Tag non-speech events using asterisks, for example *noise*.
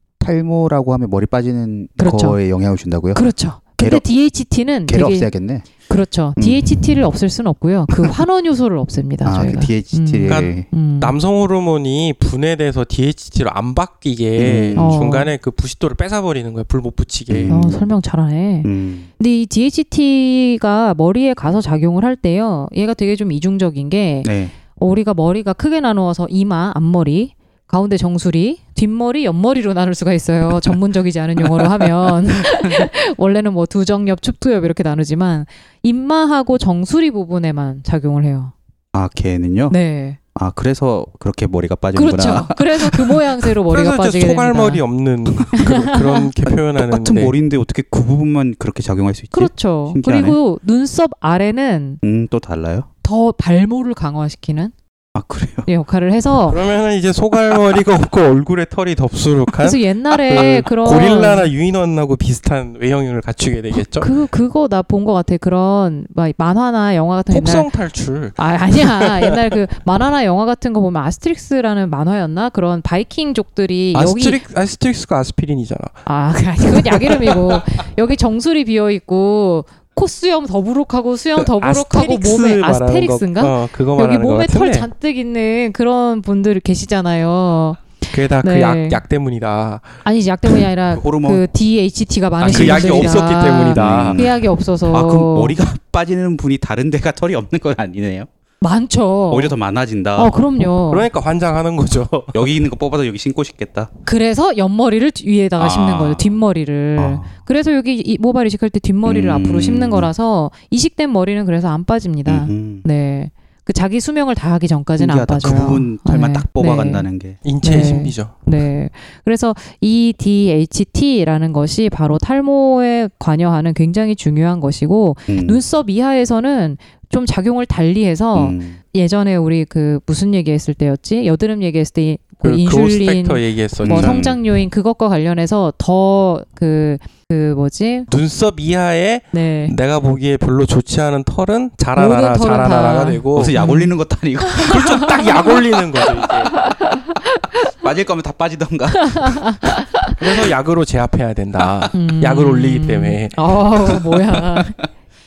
탈모라고 하면 머리 빠지는 그렇죠. 거에 영향을 준다고요? 그렇죠. 근데 걔를- DHT는 걔를 되게 없애야겠네. 그렇죠. 음. DHT를 없앨 수는 없고요. *laughs* 그 환원 요소를 없앱니다. 아, 저희가. 그 DHT를 그러니까 음. 남성 호르몬이 분해돼서 DHT로 안 바뀌게 음. 중간에 그 부싯돌을 뺏어버리는 거야 불 못 붙이게 음. 어, 설명 잘하네. 음. 근데 이 DHT가 머리에 가서 작용을 할 때요. 얘가 되게 좀 이중적인 그러니까 게 네. 어, 우리가 머리가 크게 나누어서 이마, 앞머리, 가운데 정수리, 뒷머리, 옆머리로 나눌 수가 *laughs* 있어요. 전문적이지 않은 용어로 하면 원래는 뭐 두정엽, 춥두엽 이렇게 나누지만 입마하고 정수리 부분에만 작용을 해요. 아, 어, 걔는요? 네, 아, 그래서 그렇게 머리가 빠지는구나. 그렇죠. 그래서 그 모양새로 머리가 그래서 이제 빠지게 됩니다. *laughs* 소갈머리 없는 그, 런게 표현하는데 네. 똑같은 머리인데 어떻게 그 부분만 그렇게 작용할 수 있지? 예, 그렇죠. 신기하네. 그리고 눈썹 아래는 음, 또 달라요? 더 발모를 강화시키는 예, 아, 네, 그래요. 역할을 해서 아, 그러면은 이제 소갈머리가 없고 얼굴에 털이 덥수룩한 그래서 옛날에 그 그런 고릴라나 유인원하고 비슷한 외형을 갖추게 되겠죠 그 그거 나 본 것 같아. 그런 막 만화나 영화 같은 옛날 폭성 탈출 아, 아니야. 옛날 그 만화나 영화 같은 거 보면 아스트릭스라는 만화였나? 그런 바이킹족들이 여기 아스트릭, 아스트릭스가 아스피린이잖아 아, 그 아니, 그건 약 이름이고 여기 정수리 비어 있고 코 수염 더부룩하고 수염 더부룩하고 어, 아스테릭스 몸에 말하는 아스테릭스인가? 거, 어, 그거 여기 말하는 거 몸에 털 같은데 잔뜩 있는 그런 분들 계시잖아요. 그게 다 네. 그 약 약 때문이다 아니 약 때문이 아니라 그 호르몬. 그 DHT가 아, 많으신 그 약이 분들이라. 없었기 때문이다 음. 그 약이 없어서 아, 그럼 머리가 *laughs* 빠지는 분이 다른 데가 털이 없는 건 아니네요. 많죠. 오히려 더 많아진다. 어 그럼요. 그러니까 환장하는 거죠 *laughs* 여기 있는 거 뽑아서 여기 신고 싶겠다. 그래서 옆머리를 뒤- 위에다가 아. 심는 거죠. 뒷머리를. 아, 그래서 여기 이- 모발 이식할 때 뒷머리를 음. 앞으로 심는 거라서 이식된 머리는 그래서 안 빠집니다. 음흠. 네. 그 자기 수명을 다하기 전까지는 신기하다. 안 그 빠져요. 부분 털만 네. 딱 뽑아간다는 게. 인체의 네. 신비죠 네. 네. 그래서 E 이 DHT라는 것이 바로 탈모에 관여하는 굉장히 중요한 것이고 음. 눈썹 이하에서는 좀 작용을 달리해서 음. 예전에 우리 그 무슨 얘기했을 때였지? 여드름 얘기했을 때 그 그 인슐린 크로스펙터 얘기했었죠. 뭐 음. 성장 요인 그것과 관련해서 더 그 그 뭐지? 눈썹 이하에 네. 내가 보기에 별로 좋지 않은 털은 자라나라 모든 털은 자라나라가 다. *laughs* 되고 무슨 약 올리는 것도 아니고 *laughs* 좀딱약 올리는 거죠. 이게. 빠질 거면 다 빠지던가. 그래서 약으로 제압해야 된다. 음. 약을 올리기 때문에. *laughs* 어, 뭐야.